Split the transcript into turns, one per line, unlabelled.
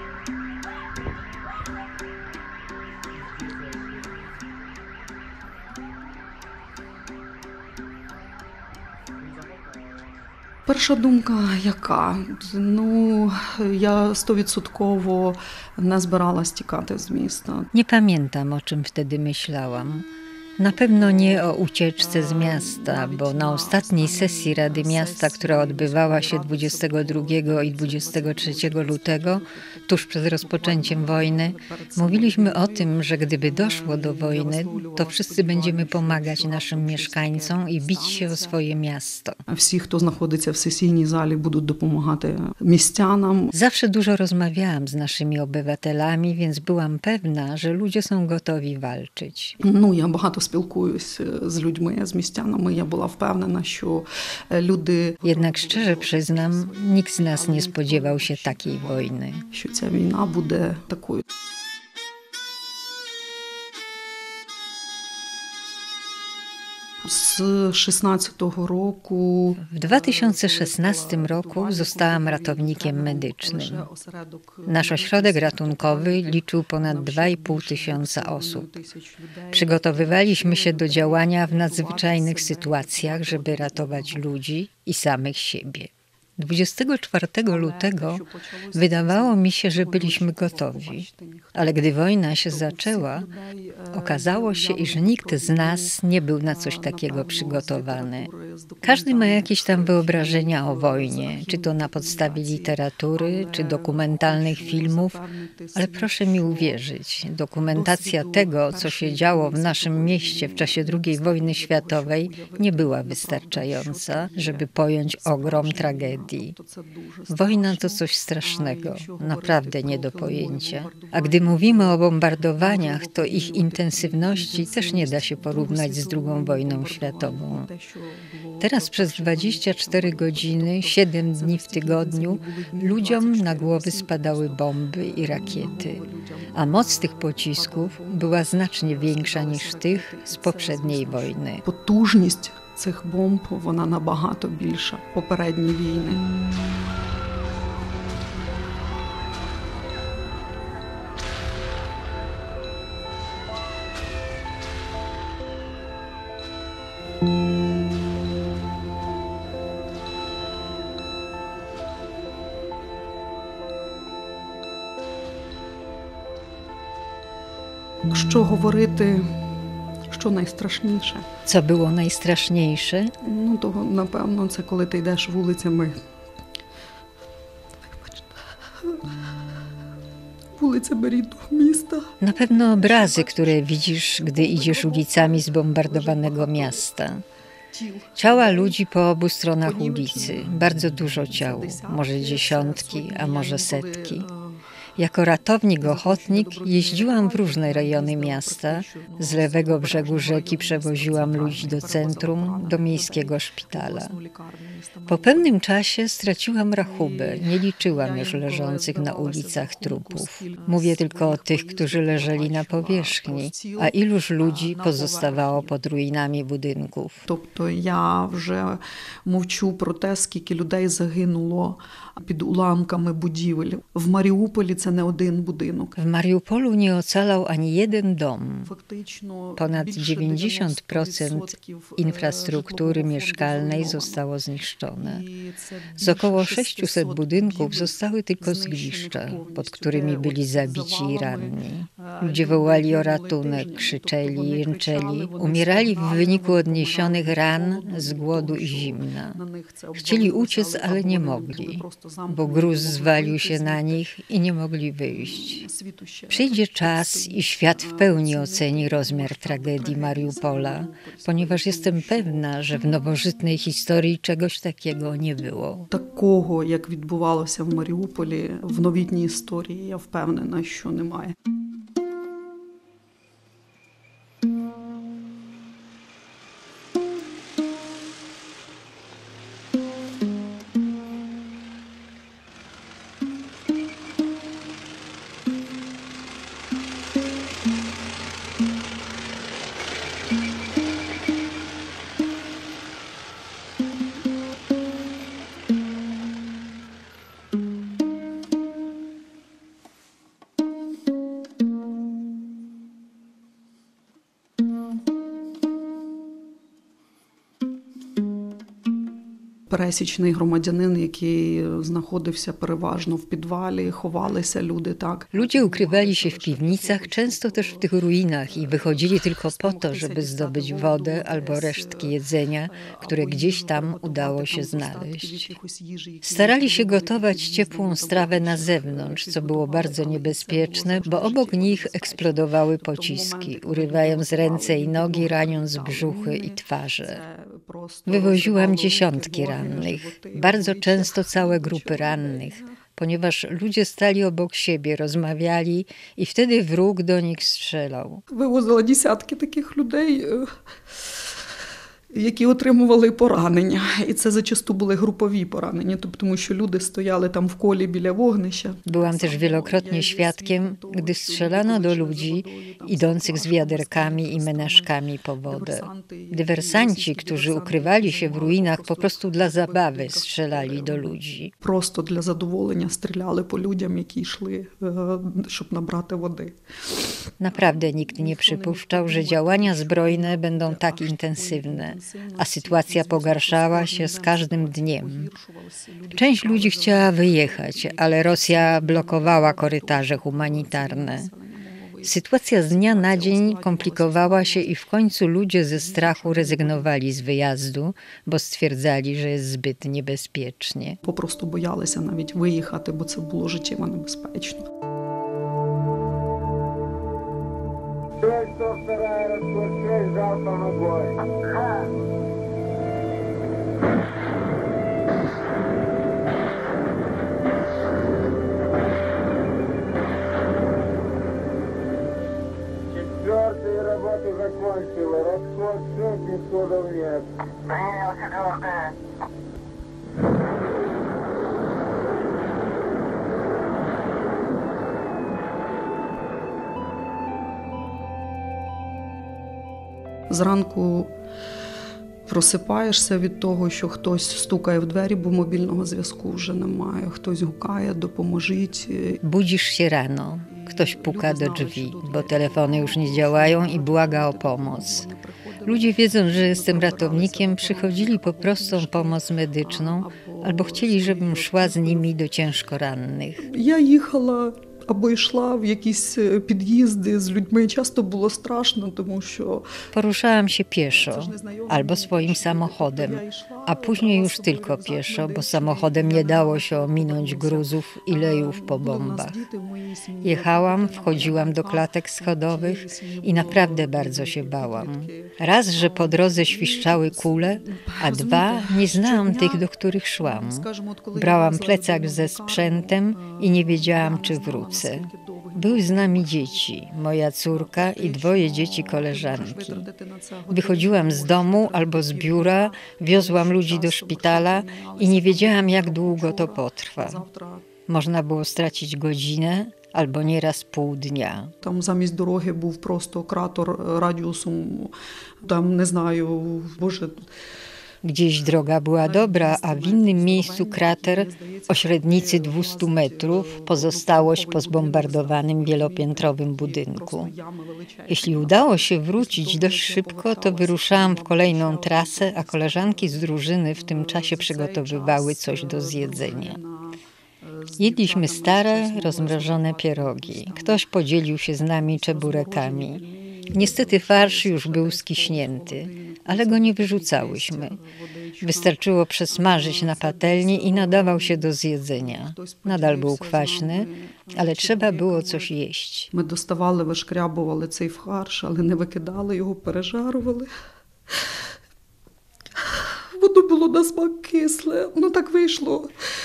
Перша думка яка? Ну ja stowiecutkowo nie збиралась тікати z miasta.
Nie pamiętam, o czym wtedy myślałam. Na pewno nie o ucieczce z miasta, bo na ostatniej sesji Rady Miasta, która odbywała się 22 i 23 lutego, tuż przed rozpoczęciem wojny, mówiliśmy o tym, że gdyby doszło do wojny, to wszyscy będziemy pomagać naszym mieszkańcom i bić się o swoje miasto.
Wszyscy, kto знаходиться w sesji będą pomagać mieszczanom.
Zawsze dużo rozmawiałam z naszymi obywatelami, więc byłam pewna, że ludzie są gotowi walczyć.
No, ja bardzo спілкуюсь з людьми, з містянами, я була впевнена, що люди
jednak szczerze przyznam, nikt z nas nie spodziewał się takiej wojny.
Що ця війна буде такою. Z 16 roku.
W 2016 roku zostałam ratownikiem medycznym. Nasz ośrodek ratunkowy liczył ponad 2,5 tysiąca osób. Przygotowywaliśmy się do działania w nadzwyczajnych sytuacjach, żeby ratować ludzi i samych siebie. 24 lutego wydawało mi się, że byliśmy gotowi, ale gdy wojna się zaczęła, okazało się, iż nikt z nas nie był na coś takiego przygotowany. Każdy ma jakieś tam wyobrażenia o wojnie, czy to na podstawie literatury, czy dokumentalnych filmów, ale proszę mi uwierzyć, dokumentacja tego, co się działo w naszym mieście w czasie II wojny światowej, nie była wystarczająca, żeby pojąć ogrom tragedii. Indii. Wojna to coś strasznego, naprawdę nie do pojęcia. A gdy mówimy o bombardowaniach, to ich intensywności też nie da się porównać z II wojną światową. Teraz przez 24 godziny, 7 dni w tygodniu, ludziom na głowy spadały bomby i rakiety, a moc tych pocisków była znacznie większa niż tych z poprzedniej wojny.
Потужність цих бомб вона набагато більша попередні війни. що говорити що найстрашніше.
Це було найстрашніше?
Ну, то напевно, це коли ти йдеш вулицями. ulice miasta.
Na pewno obrazy, które widzisz, gdy idziesz ulicami zbombardowanego miasta. Ciała ludzi po obu stronach ulicy, bardzo dużo ciał, może dziesiątki, a może setki. Jako ratownik ochotnik jeździłam w różne rejony miasta. Z lewego brzegu rzeki przewoziłam ludzi do centrum, do miejskiego szpitala. Po pewnym czasie straciłam rachubę, nie liczyłam już leżących na ulicach trupów. Mówię tylko o tych, którzy leżeli na powierzchni, a iluż ludzi pozostawało pod ruinami budynków.
Тобто я вже мовчу про те, скільки людей загинуло під уламками будівель. В Маріуполі
w Mariupolu nie ocalał ani jeden dom. Ponad 90% infrastruktury mieszkalnej zostało zniszczone. Z około 600 budynków zostały tylko zgliszcza, pod którymi byli zabici i ranni. Ludzie wołali o ratunek, krzyczeli, jęczeli, umierali w wyniku odniesionych ran z głodu i zimna. Chcieli uciec, ale nie mogli, bo gruz zwalił się na nich i nie mogli
mogli wyjść.
Przyjdzie czas i świat w pełni oceni rozmiar tragedii Mariupola, ponieważ jestem pewna, że w nowożytnej historii czegoś takiego nie było.
Takiego, jak відбувалося w Mariupolu, w nowitnej historii, ja wpewniona, że nie ma. пересічний громадянин, який знаходився переважно в підвалі, chowali ludzie, tak.
Ludzie ukrywali się w piwnicach, często też w tych ruinach i wychodzili tylko po to, żeby zdobyć wodę albo resztki jedzenia, które gdzieś tam udało się znaleźć. Starali się gotować ciepłą strawę na zewnątrz, co było bardzo niebezpieczne, bo obok nich eksplodowały pociski, urywając ręce i nogi, raniąc brzuchy i twarze. Wywoziłam dziesiątki rannych, bardzo często całe grupy rannych, ponieważ ludzie stali obok siebie, rozmawiali i wtedy wróg do nich strzelał.
Wywoziłam dziesiątki takich ludzi. E, Jakie які отримували поранення. І це зачасту були групові poranenia, тому що люди стояли tam w kolie біля вогнища.
Byłam też wielokrotnie świadkiem, gdy strzelano do ludzi idących z wiaderkami i menażkami po wodę. Dywersanci, którzy ukrywali się w ruinach po prostu dla zabawy, strzelali do ludzi.
Prosto dla zadowolenia strzelali po ludziom, які шли, щоб набрати води.
Naprawdę nikt nie przypuszczał, że działania zbrojne będą tak intensywne a sytuacja pogarszała się z każdym dniem. Część ludzi chciała wyjechać, ale Rosja blokowała korytarze humanitarne. Sytuacja z dnia na dzień komplikowała się i w końcu ludzie ze strachu rezygnowali z wyjazdu, bo stwierdzali, że jest zbyt niebezpiecznie.
Po prostu bojali się nawet wyjechać, bo to było
życiowo niebezpieczne. Część to starała rozpocząć żal na głowie. Четвертый закончила. Расход все, исходов нет. Принял четвертое.
Зранку просипаєшся від того, що хтось стукає в двері, бо мобільного зв'язку вже немає. Хтось гукає, допоможіть.
Się rano, ktoś puka do drzwi, bo telefony już nie działają i błaga o pomoc. Ludzie wiedzą, że jestem ratownikiem, przychodzili po prostą pomoc medyczną albo chcieli, żebym szła z nimi do ciężko rannych.
Ja jechała albo йшла w jakieś під'їзди з людьми. Часто було страшно, тому
Poruszałam się pieszo albo swoim samochodem, a później już tylko pieszo, bo samochodem nie dało się ominąć gruzów i lejów po bombach. Jechałam, wchodziłam do klatek schodowych i naprawdę bardzo się bałam. Raz, że po drodze świszczały kule, a dwa, nie znałam tych, do których szłam. Brałam plecak ze sprzętem i nie wiedziałam, czy wrócę. Były z nami dzieci, moja córka i dwoje dzieci koleżanki. Wychodziłam z domu albo z biura, wiozłam ludzi do szpitala i nie wiedziałam, jak długo to potrwa. Można było stracić godzinę albo nieraz pół dnia.
Tam zamiast drogi był prosto krater radiusum, tam nie znaju, boże...
Gdzieś droga była dobra, a w innym miejscu krater o średnicy 200 metrów, pozostałość po zbombardowanym wielopiętrowym budynku. Jeśli udało się wrócić dość szybko, to wyruszałam w kolejną trasę, a koleżanki z drużyny w tym czasie przygotowywały coś do zjedzenia. Jedliśmy stare, rozmrożone pierogi. Ktoś podzielił się z nami czeburekami. Niestety farsz już był skiśnięty, ale go nie wyrzucałyśmy. Wystarczyło przesmażyć na patelni i nadawał się do zjedzenia. Nadal był kwaśny, ale trzeba było coś jeść.
My dostawali, wyszkriabowali cej farsz, ale nie wykidali go, пережарували. Воно було на смак кисле, ну tak вийшло.